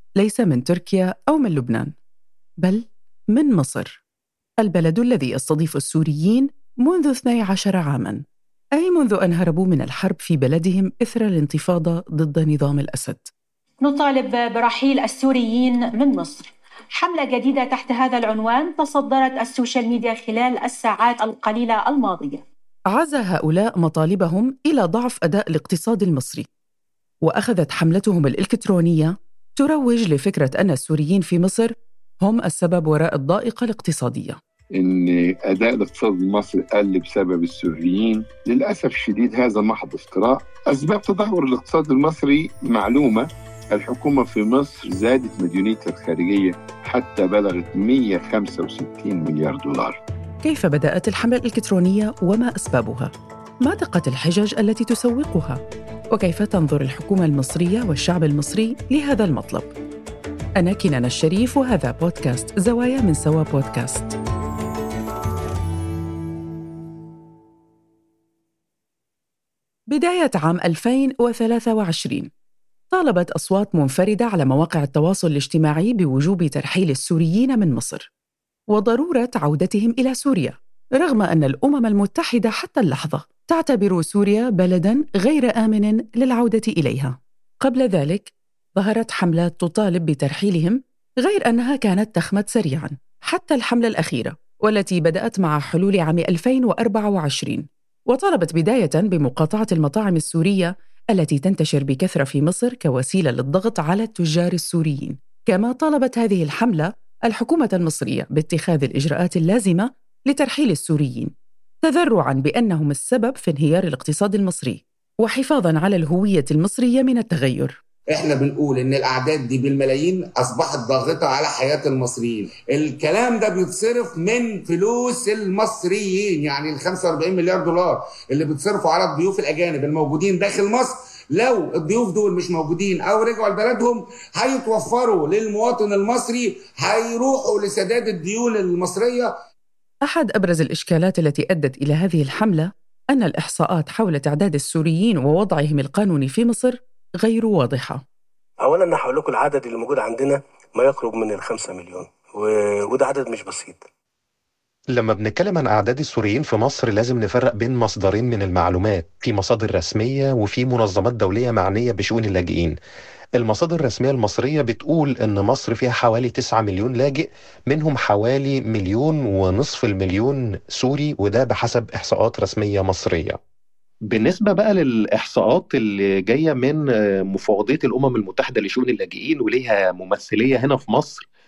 ليس من تركيا أو من لبنان بل من مصر. البلد الذي يستضيف السوريين منذ 12 عاماً. أي منذ أن هربوا من الحرب في بلدهم إثر الانتفاضة ضد نظام الأسد. نطالب برحيل السوريين من مصر. حملة جديدة تحت هذا العنوان تصدرت السوشيال ميديا خلال الساعات القليلة الماضية. عزى هؤلاء مطالبهم إلى ضعف أداء الاقتصاد المصري وأخذت حملتهم الإلكترونية تروج لفكرة أن السوريين في مصر هم السبب وراء الضائقة الاقتصادية. إن أداء الاقتصاد المصري قل بسبب السوريين للأسف الشديد هذا محض افتراء. أسباب تدهور الاقتصاد المصري معلومة الحكومة في مصر زادت مديونيتها الخارجية حتى بلغت 165 مليار دولار. كيف بدأت الحملة الإلكترونية وما أسبابها؟ ما دقة الحجج التي تسوقها؟ وكيف تنظر الحكومة المصرية والشعب المصري لهذا المطلب؟ أنا كنان الشريف وهذا بودكاست زوايا من سوا بودكاست. بداية عام 2023 طالبت أصوات منفردة على مواقع التواصل الاجتماعي بوجوب ترحيل السوريين من مصر. وضرورة عودتهم إلى سوريا. رغم أن الأمم المتحدة حتى اللحظة تعتبر سوريا بلداً غير آمن للعودة إليها. قبل ذلك ظهرت حملات تطالب بترحيلهم غير أنها كانت تخمد سريعاً حتى الحملة الأخيرة والتي بدأت مع حلول عام 2024 وطالبت بداية بمقاطعة المطاعم السورية التي تنتشر بكثرة في مصر كوسيلة للضغط على التجار السوريين. كما طالبت هذه الحملة الحكومة المصرية باتخاذ الإجراءات اللازمة لترحيل السوريين تذرعا بأنهم السبب في انهيار الاقتصاد المصري وحفاظا على الهوية المصرية من التغير. إحنا بنقول إن الأعداد دي بالملايين أصبحت ضاغطة على حياة المصريين. الكلام ده بيتصرف من فلوس المصريين يعني ال 45 مليار دولار اللي بيتصرفوا على الضيوف الأجانب الموجودين داخل مصر لو الضيوف دول مش موجودين أو رجعوا لبلدهم هيتوفروا للمواطن المصري هيروحوا لسداد الديون المصرية. أحد أبرز الإشكالات التي أدت إلى هذه الحملة أن الإحصاءات حول تعداد السوريين ووضعهم القانوني في مصر غير واضحة. أولا أنا هقول لكم العدد اللي موجود عندنا ما يقرب من الخمسة مليون و... وده عدد مش بسيط. لما بنتكلم عن أعداد السوريين في مصر لازم نفرق بين مصدرين من المعلومات في مصادر رسمية وفي منظمات دولية معنية بشؤون اللاجئين. المصادر الرسمية المصرية بتقول إن مصر فيها حوالي 9 مليون لاجئ منهم حوالي مليون ونصف المليون سوري وده بحسب إحصاءات رسمية مصرية. بالنسبة بقى للإحصاءات اللي جاية من مفوضية الأمم المتحدة لشؤون اللاجئين وليها ممثلية هنا في مصر